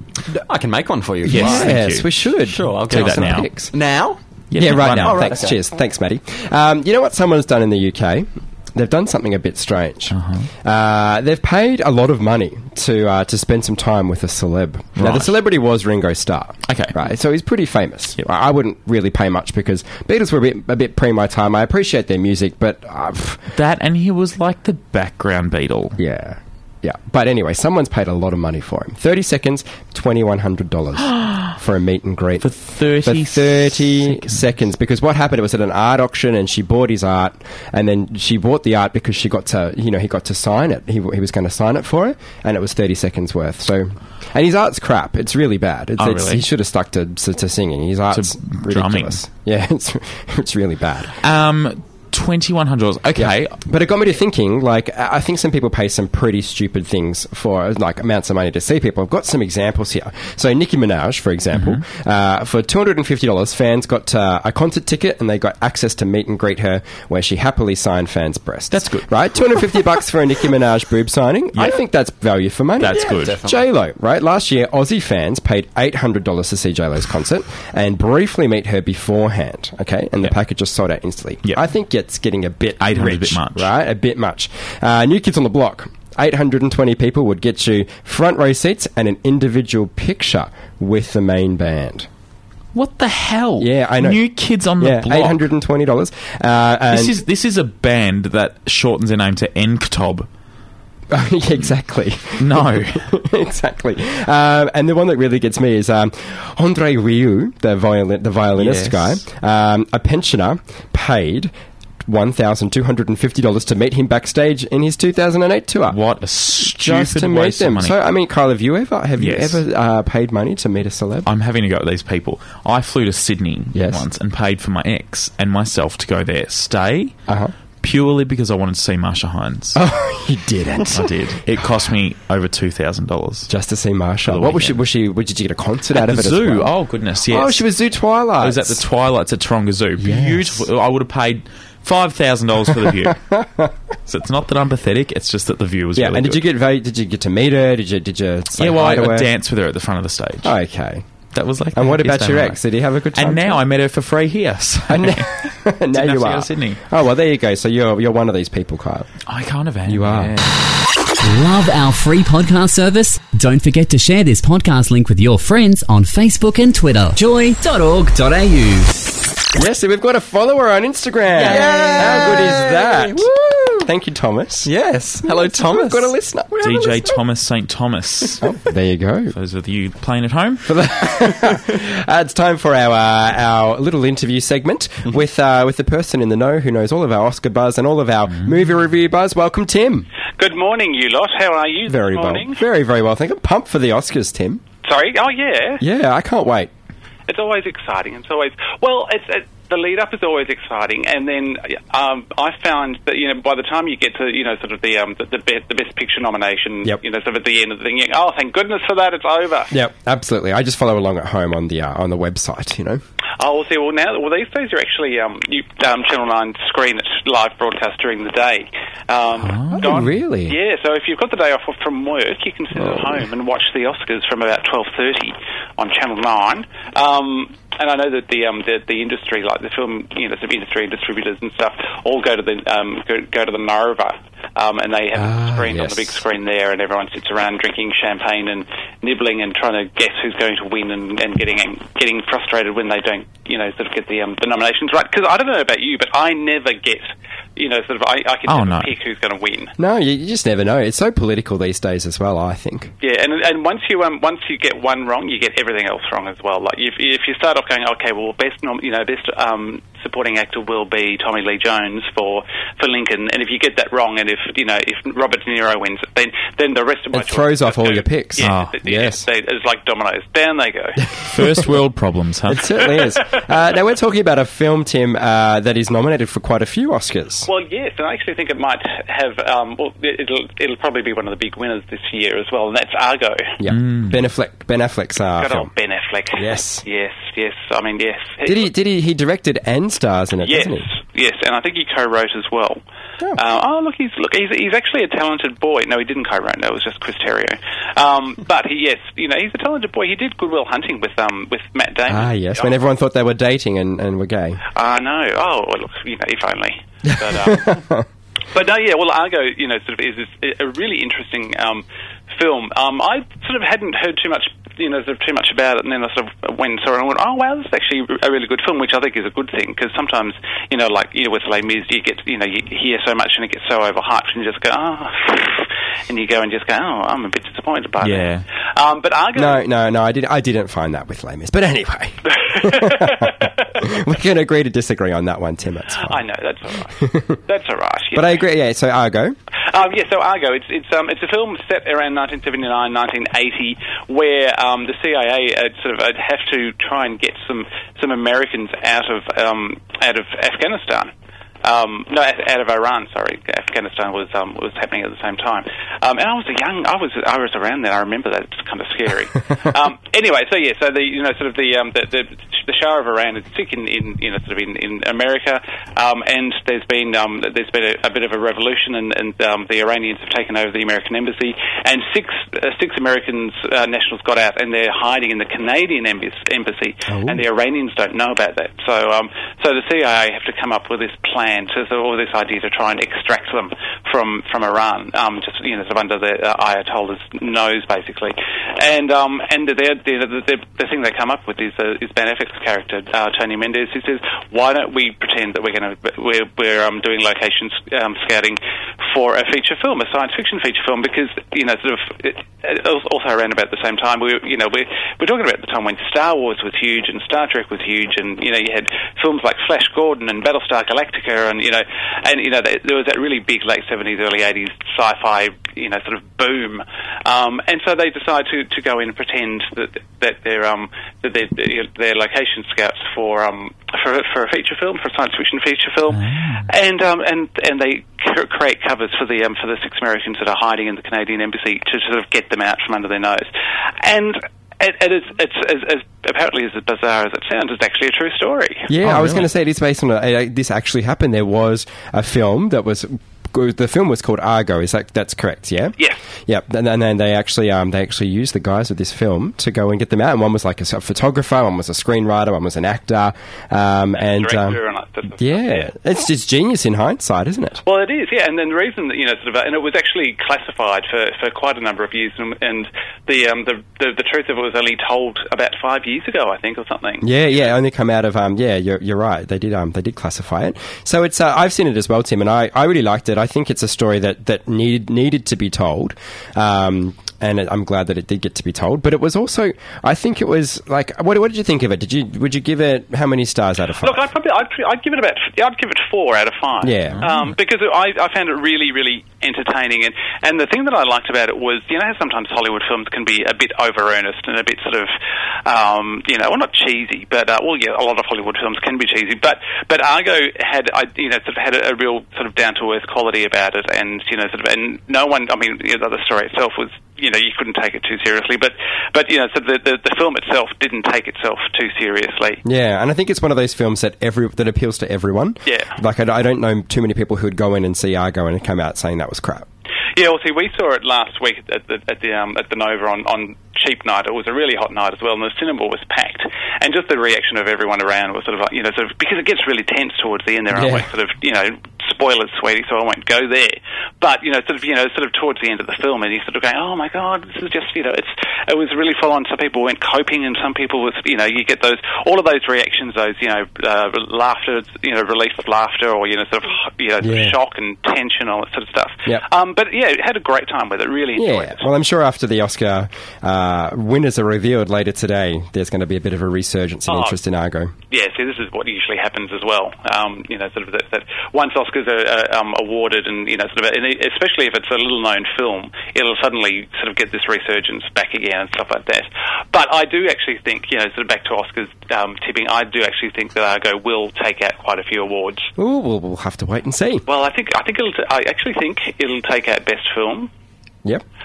I can make one for you. if Yes. you like. Thank Yes, you. we should. Sure, I'll Do get that some now. pics. Now? Yeah, Yeah, right why now. not? Thanks. Cheers. Thanks, Maddie. Um, you know what someone's done in the UK? They've done something a bit strange. uh Uh-huh. they've paid a lot of money to uh, to spend some time with a celeb. Now, the Right. celebrity was Ringo Starr. Okay. right. So he's pretty famous. I I wouldn't really pay much because Beatles were a bit, a bit pre my time. I appreciate their music, but uh, pff, That and he was like the background beetle. yeah, yeah. But anyway, someone's paid a lot of money for him. Thirty seconds, twenty one hundred dollars for a meet and greet For thirty, for 30 seconds. because what happened it was at an art auction and she bought his art and then she bought the art because she got to you know he got to sign it he, he was going to sign it for her and it was 30 seconds worth so and his art's crap it's really bad it's, Oh, it's- really? he should have stuck to, to, to singing his art's drumming. ridiculous yeah it's, it's really bad Um, Twenty one hundred dollars. Okay. But it got me to thinking, like, I I think some people pay some pretty stupid things for, like, amounts of money to see people. I've got some examples here. So, Nicki Minaj, for example, Mm-hmm. uh, for $250, fans got uh, a concert ticket and they got access to meet and greet her where she happily signed fans' breasts. That's good. Right? 250 bucks for a Nicki Minaj boob signing. I think that's value for money. That's Yeah, good. definitely. J-Lo, right? Last year, Aussie fans paid $800 to see J-Lo's concert and briefly meet her beforehand, okay? And the package just sold out instantly. Yeah. I think it's getting a bit 800 is a rich, bit much. right? A bit much. Uh, new Kids on the Block. 820 people would get you front row seats and an individual picture with the main band. What the hell? Yeah, I know. New kids on Yeah, the block. $820. Uh, and This is this is a band that shortens their name to NKTOB. exactly. No. exactly. Um, and the one that really gets me is um, Andre Rieu, the, violin- the violinist Yes. guy, um, a pensioner, paid. $1,250 to meet him backstage in his 2008 tour. what a stupid just to meet waste of them. money. So, I mean, Kyle, have you ever have Yes. you ever uh, paid money to meet a celeb? I'm having to go at these people. I flew to Sydney Yes. once and paid for my ex and myself to go there, stay, Uh-huh. purely because I wanted to see Marsha Hines. Oh, you didn't. I did. It cost me over two thousand dollars. Just to see Marsha. the What was she? weekend. Was she? What, did you get a concert out At of the it? zoo. As well? Oh goodness, yes. Oh, she was Zoo Twilight. I was at the Twilights at Taronga Zoo. Yes. Beautiful. I would have paid five thousand dollars for the view. so it's not that I'm pathetic. It's just that the view was yeah. really and did good. you get? Very, did you get to meet her? Did you? Did you? Say yeah, well, hi I, to her? I danced with her at the front of the stage. Okay. That was like. And the what about happiest your day of ex? my Did he have a good life. time? And now too? I met her for free here. so- And now, and now Didn't have you to go to are Sydney. Oh well, there you go. So you're you're one of these people, Kyle. I kind of am. You are. yeah. Love our free podcast service? Don't forget to share this podcast link with your friends on Facebook and Twitter. joy.org.au. Yes, we've got a follower on Instagram. How good is that? Woo! Thank you, Thomas. Yes. Hello, Thomas. We've got a listener. We have a DJ listener. Thomas St. Thomas. Oh. There you go. Those of you playing at home. Uh, it's time for our uh, our little interview segment Mm-hmm. with uh, with the person in the know who knows all of our Oscar buzz and all of our Mm-hmm. movie review buzz. Welcome, Tim. Good morning, you lot. How are you Very well, this morning? very very well. Thank you. I'm pumped for the Oscars, Tim. Sorry. Oh, yeah. Yeah, I can't wait. It's always exciting. It's always well. It's it, the lead up is always exciting, and then um, I found that you know by the time you get to you know sort of the um, the, the best the best picture nomination, Yep. you know sort of at the end of the thing, you go, oh thank goodness for that, it's over. Yep, absolutely. I just follow along at home on the uh, on the website. You know. Oh, well, see, well now, well these days you're actually um, you um, Channel Nine screen it live broadcast during the day. Um, Oh, Don- really? Oh. Yeah, so if you've got the day off from work, you can sit at home and watch the Oscars from about twelve thirty on Channel Nine. Um, and I know that the, um, the the industry, like the film, you know, some industry and distributors and stuff, all go to the um, go, go to the Nova, um, and they have Ah, it screened on yes. the big screen there, and everyone sits around drinking champagne and nibbling and trying to guess who's going to win, and, and getting and getting frustrated when they don't, you know, sort of get the um, the nominations right. Because I don't know about you, but I never get, you know, sort of I, I can Oh, never no. pick who's going to win. No, you, you just never know. It's so political these days as well. I think. Yeah, and and once you um once you get one wrong, you get everything else wrong as well. Like if if you start off going, okay, well, best nom- you know best um supporting actor will be Tommy Lee Jones for for Lincoln, and if you get that wrong, and if you know if Robert De Niro wins, it, then then the rest of my It throws choices off are all good. your picks. Yeah, Ah, th- yes. they, it's like dominoes. Down they go. First world problems, huh? It certainly is. Uh, now we're talking about a film, Tim, uh, that is nominated for quite a few Oscars. Well, yes, and I actually think it might have. Um, well, it- it'll it'll probably be one of the big winners this year as well, and that's Argo. yeah, Ben Affleck. Ben Affleck's uh, Mm. Good film. old Ben Affleck. Yes. yes, yes. I mean, yes. Did he? Did he? He directed and stars in it, Yes, didn't he? yes, and I think he co-wrote as well. Oh. Oh, oh look, he's look, he's, he's actually a talented boy. No, he didn't co-write. No, it was just Chris Terrio. Um, but he, yes, you know, he's a talented boy. He did Goodwill Hunting with um with Matt Damon. Ah, yes. When Oh, everyone thought they were dating and, and were gay. I know. Oh, well, look, you know, if only. But, um, but no, yeah. Well, Argo, you know, sort of is, is a really interesting um, film. Um, I sort of hadn't heard too much, you know, sort of too much about it, and then I sort of went and saw it and went, oh wow, this is actually a really good film, which I think is a good thing because sometimes, you know, like you know, with Les Mis, you get, you know, you hear so much and it gets so overhyped, and you just go, oh, and you go and just go, oh, I'm a bit disappointed by Yeah. that. Um, but Argo, No, no, no. I didn't. I didn't find that with Les Mis. But anyway, we can agree to disagree on that one, Tim. It's fine. I know that's all right. that's all right. But yeah. I agree. Yeah. So Argo. Um, yeah, so Argo, it's it's um, it's a film set around 1979, 1980, where um, the CIA uh, sort of uh, have to try and get some some Americans out of um, out of Afghanistan. Um, no, out out of Iran. Sorry, Afghanistan was um, was happening at the same time, um, and I was a young. I was I was around then. I remember that. It's kind of scary. um, anyway, so yeah, so the you know sort of the um, the, the the Shah of Iran is sick in, in you know sort of in, in America, um, and there's been um, there's been a, a bit of a revolution, and, and um, the Iranians have taken over the American embassy, and six uh, six Americans uh, nationals got out, and they're hiding in the Canadian embassy, embassy and the Iranians don't know about that. So um, so the CIA have to come up with this plan to or this idea to try and extract them from from Iran, um, just you know sort of under the uh, Ayatollah's nose basically, and um, and the, the, the, the, the thing they come up with is uh, is Ben Affleck's character uh, Tony Mendes. He says, why don't we pretend that we're going to we're we're um, doing location um, scouting for a feature film, a science fiction feature film, because you know sort of it, it was also around about the same time we were, you know we're we're talking about the time when Star Wars was huge and Star Trek was huge, and you know you had films like Flash Gordon and Battlestar Galactica, and you know, and you know there there was that really big late seventies, early eighties sci-fi, you know, sort of boom, um, and so they decide to, to go in and pretend that that they're um that they're, they're location scouts for um for a- for a feature film, for a science fiction feature film, Ah. and um and and they cr- create covers for the um for the six Americans that are hiding in the Canadian embassy to sort of get them out from under their nose, and. It, it is, it's as, as apparently as bizarre as it sounds. It's actually a true story. Oh, Yeah, I was really? going to say it is based on a, a, this actually happened. There was a film that was the film was called Argo. Is that that's correct? Yeah. Yes. Yep. And, and then they actually um, they actually used the guys of this film to go and get them out. And one was like a, s- a photographer, one was a screenwriter, one was an actor, um, and um, Director and all that sort of stuff. yeah, it's just genius in hindsight, isn't it? Well, it is, yeah, and then the reason that you know, sort of, and it was actually classified for, for quite a number of years, and, and the, um, the the the truth of it was only told about five years ago, I think, or something. Yeah, yeah, only come out of um, yeah, you're, you're right. They did um, they did classify it. So it's uh, I've seen it as well, Tim, and I, I really liked it. I think it's a story that that needed needed to be told. Um, and it- I'm glad that it did get to be told, but it was also I think it was like what, what did you think of it? Did you would you give it how many stars out of five? Look, I'd probably I'd, I'd give it about yeah, I'd give it four out of five. Yeah. um, because I, I found it really really entertaining, and and the thing that I liked about it was you know how sometimes Hollywood films can be a bit over earnest and a bit sort of um, you know well not cheesy, but uh, well yeah a lot of Hollywood films can be cheesy, but but Argo had I you know sort of had a, a real sort of down to earth quality about it, and you know sort of and no one I mean you know, the story itself was you know you couldn't take it too seriously, but but you know so the the, the film itself didn't take itself too seriously. Yeah, and I think it's one of those films that every that appeals to everyone. Yeah. like I, d- I don't know too many people who would go in and see Argo and come out saying that was crap. Yeah, well, see, we saw it last week at the at the, um, at the Nova on, on cheap night. It was a really hot night as well, and the cinema was packed. And just the reaction of everyone around was sort of like, you know, sort of because it gets really tense towards the end. There, Yeah. yeah. sort of, you know, spoilers, sweetie, so I won't go there. But you know, sort of, you know, sort of towards the end of the film, and you sort of going, oh my god, this is just, you know, it's it was really full on. Some people went coping, and some people was, you know, you get those all of those reactions, those you know, uh, laughter, you know, relief of laughter, or you know, sort of, you know, Yeah. shock and tension, all that sort of stuff. Yep. Um, but yeah, had a great time with it. Really enjoyed Yeah. it. Well, I'm sure after the Oscar uh, winners are revealed later today, there's going to be a bit of a resurgence in Oh. interest in Argo. yeah, see, this is what usually happens as well. Um, you know, sort of that, that once Oscars are uh, um, awarded, and you know, sort of, and it- especially if it's a little-known film, it'll suddenly sort of get this resurgence back again and stuff like that. But I do actually think, you know, sort of back to Oscars um, tipping, I do actually think that Argo will take out quite a few awards. Ooh, we'll, we'll have to wait and see. Well, I think I think it'll. T- I actually think it'll take out best film. Yep.